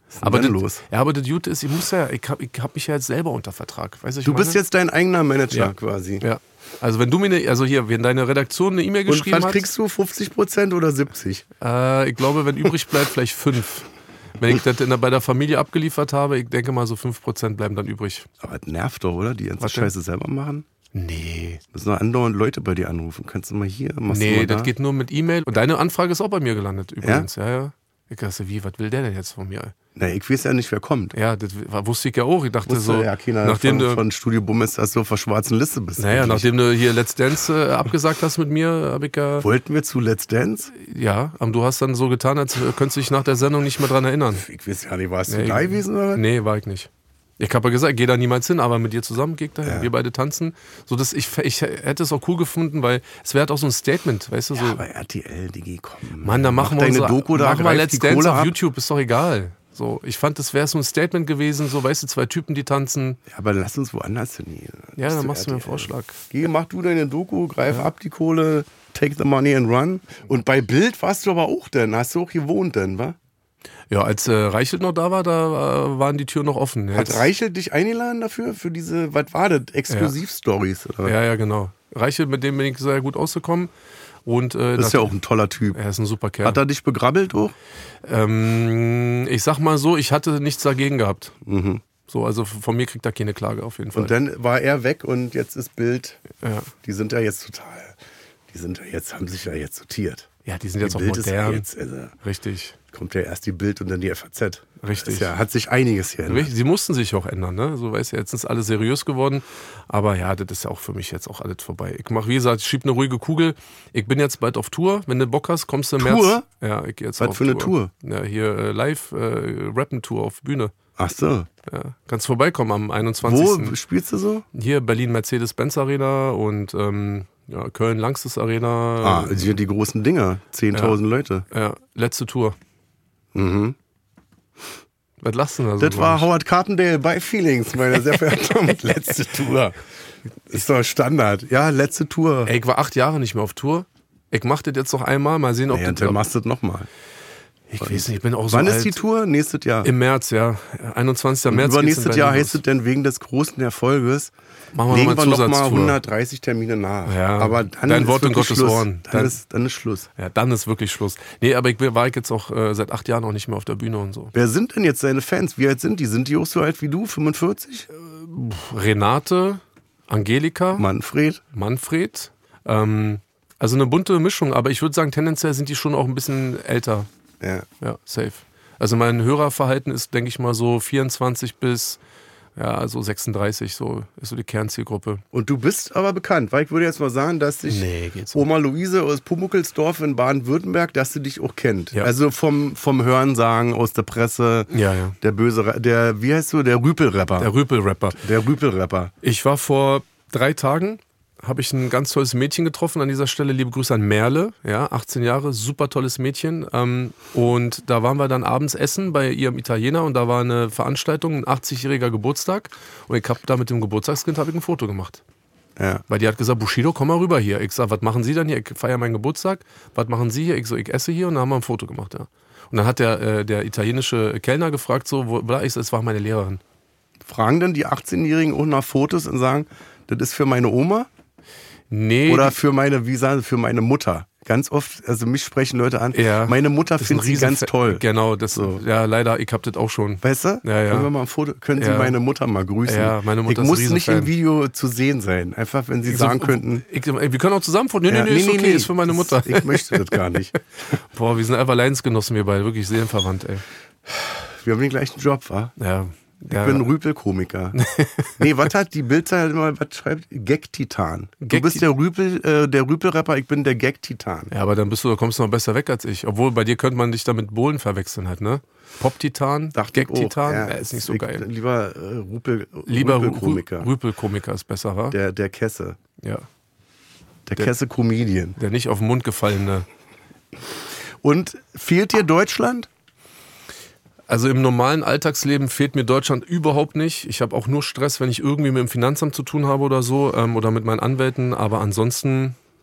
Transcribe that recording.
denn aber denn das- los? Ja, aber das Jute ist, ich muss ja, ich hab, ich hab mich ja jetzt selber unter Vertrag. Weißt du, was ich Du bist meine? jetzt dein eigener Manager Ja. quasi. Ja. Also wenn du mir eine, also hier, wenn deine Redaktion eine E-Mail Und geschrieben was hat, kriegst du? 50% oder 70%? äh, ich glaube, wenn übrig bleibt, vielleicht fünf. Wenn ich das in der, bei der Familie abgeliefert habe, ich denke mal so 5% bleiben dann übrig. Aber das nervt doch, oder? Die ganze Was denn? Scheiße selber machen? Nee. Müssen noch andauernd Leute bei dir anrufen. Kannst du mal hier, machst du Nee, mal das da? geht nur mit E-Mail. Und deine Anfrage ist auch bei mir gelandet übrigens. Ja, ja. Ich dachte, wie, was will der denn jetzt von mir? Na, ich weiß ja nicht, wer kommt. Ja, das war- wusste ich ja auch. Ich dachte so, ja, keiner nachdem von, du, von Studio Bummels, dass du auf der schwarzen Liste bist. naja, eigentlich. nachdem du hier Let's Dance äh, abgesagt hast mit mir, habe ich ja, Wollten wir zu Let's Dance? ja, aber du hast dann so getan, als äh, könntest du dich nach der Sendung nicht mehr dran erinnern. Ich weiß ja nicht, warst du Nee, da ich- gewesen oder was? Nee, war ich nicht. Ich habe ja gesagt, geh da niemals hin, aber mit dir zusammen geh ich dahin. Wir beide tanzen. So, dass ich, ich hätte es auch cool gefunden, weil es wäre halt auch so ein Statement, weißt du, so, Ja, aber RTL, Digi, komm. Mann, dann machen Mach wir deine unsere, Doku da, machen wir greif Let's die Dance Kohle auf ab. YouTube, ist doch egal. So, ich fand, das wäre so ein Statement gewesen, so, weißt du, zwei Typen, die tanzen. Ja, aber lass uns woanders hin. hier. Ja, Bist dann du machst du mir RTL. einen Vorschlag. Geh, mach du deine Doku, greif ab die Kohle, take the money and run. Und bei Bild warst du aber auch denn, hast du auch gewohnt denn, wa? Ja, als äh, Reichelt noch da war, da äh, waren die Türen noch offen. Hat Jetzt- Reichelt dich eingeladen dafür? Für diese, was war das? Exklusivstories? oder was? Ja, ja, genau. Reichelt, mit dem bin ich sehr gut ausgekommen. Und, äh, Das ist ja auch ein toller Typ. er ist ein super Kerl. Hat er dich begrabbelt auch? Ähm, ich sag mal so, ich hatte nichts dagegen gehabt. So, also von mir kriegt er keine Klage auf jeden Fall. Mhm. Und dann war er weg und jetzt ist Bild. Ja. Die sind ja jetzt total. Die sind ja jetzt, haben sich ja jetzt sortiert. ja, die sind jetzt die auch Bild ist ja modern. jetzt, also, Richtig. kommt ja erst die Bild und dann die FAZ. Richtig. Ist Ja, hat sich einiges hier. Richtig, Sie mussten sich auch ändern, ne? So weiß ja, jetzt ist alles seriös geworden. Aber ja, das ist ja auch für mich jetzt auch alles vorbei. Ich mache, wie gesagt, ich schieb eine ruhige Kugel. Ich bin jetzt bald auf Tour. Wenn du Bock hast, kommst du im Tour? März. Ja, ich gehe jetzt Was auf für eine Ja, hier äh, live, äh, Rappen-Tour auf Bühne. Ach so. Ja. Kannst vorbeikommen am 21. Wo spielst du so? Hier Berlin Mercedes-Benz Arena und ähm, ja, Köln Langstes Arena. Ah, die, die großen Dinger. 10.000 Leute. Ja, letzte Tour. Was lachst du denn da so? Mhm. Das war komisch? Howard Carpendale bei Feelings, meine sehr verehrten Damen und Letzte Tour. Ist doch Standard. Ja, letzte Tour. Ey, ich war acht Jahre nicht mehr auf Tour. Ich mach das jetzt noch einmal, mal sehen, ob Naja, das. dann machst du das nochmal. ich weiß nicht, ich bin auch so Wann alt. ist die Tour? Nächstes Jahr. Im März, ja. 21. März. Übernächstes Jahr heißt es es. denn wegen des großen Erfolges, Machen wir legen nochmal wir nochmal Zusatztour. 130 Termine nach. Ja, Aber dann dein ist Wort in wirklich Gottes Schluss. Ohren. Dann, Dann- ist, dann ist Schluss. Ja, dann ist wirklich Schluss. Nee, aber ich bin- war ich jetzt auch äh, seit acht Jahren auch nicht mehr auf der Bühne und so. Wer sind denn jetzt seine Fans? Wie alt sind die? Sind die auch so alt wie du? 45? Renate, Angelika, Manfred. Manfred. Ähm, also eine bunte Mischung, aber ich würde sagen, tendenziell sind die schon auch ein bisschen älter. Ja. Ja, safe. Also mein Hörerverhalten ist, denke ich mal, so 24 bis ja, so 36, so ist so die Kernzielgruppe. Und du bist aber bekannt, weil ich würde jetzt mal sagen, dass dich Nee, geht's Oma Luise aus Pumuckelsdorf in Baden-Württemberg, dass sie dich auch kennt. Ja. Also vom, vom Hörensagen aus der Presse. Ja, ja. Der böse, Ra- der, wie heißt du, der Rüpelrapper. Der Rüpel-Rapper. der Rüpelrapper. Ich war vor drei Tagen, habe ich ein ganz tolles Mädchen getroffen. An dieser Stelle liebe Grüße an Merle, ja, 18 Jahre, super tolles Mädchen. Ähm, und da waren wir dann abends essen bei ihrem Italiener und da war eine Veranstaltung, ein 80-jähriger Geburtstag. Und ich habe da mit dem Geburtstagskind hab ich ein Foto gemacht. Ja. Weil die hat gesagt, Bushido, komm mal rüber hier. Ich sag, was machen Sie denn hier? Ich feiere meinen Geburtstag. Was machen Sie hier? Ich so, ich esse hier. Und dann haben wir ein Foto gemacht, ja. Und dann hat der, äh, der italienische Kellner gefragt, so, wo war ich? Es war meine Lehrerin. Fragen dann die 18-Jährigen auch nach Fotos und sagen, das ist für meine Oma Nee, oder für meine, wie sagen sie, für meine Mutter. Ganz oft, also mich sprechen Leute an, Ja. meine Mutter Das ist ein findet sie riesen ganz Fe- toll. Genau, das ja leider, ich hab das auch schon. Weißt du? Ja, ja. Können wir mal ein Foto, können Sie Ja. meine Mutter mal grüßen? Ja, meine Mutter ich ist muss ein Riesenfan. nicht im Video zu sehen sein, einfach wenn Sie sagen So, könnten. Ich, ey, wir können auch zusammen von. Nee, ja, nee, nee, ist okay, ist für meine Mutter. Ich möchte das gar nicht. Boah, wir sind einfach Leidensgenossen, wir beide, wirklich seelenverwandt, ey. Wir haben den gleichen Job, wa? Ja. Ich bin Rüpelkomiker. nee, was hat die Bildzeitung halt immer, was schreibt? Gag-Titan. Du Gag- bist der Rüpel, äh, der Rüpelrapper, ich bin der Gag-Titan. ja, aber dann bist du, kommst du noch besser weg als ich. Obwohl, bei dir könnte man dich damit Bohlen verwechseln halt, ne? Pop-Titan, Dachte ich auch. Gag-Titan, Ja, ja, ist nicht so ich- geil. Lieber äh, Rüpel, Lieber Rüpelkomiker. Rü- Rüpelkomiker ist besser, wa? der, der Kesse. ja. Der, Kesse-Comedian. Der nicht auf den Mund gefallene. Und fehlt dir Deutschland? Also im normalen Alltagsleben fehlt mir Deutschland überhaupt nicht. Ich habe auch nur Stress, wenn ich irgendwie mit dem Finanzamt zu tun habe oder so ähm, oder mit meinen Anwälten. Aber ansonsten,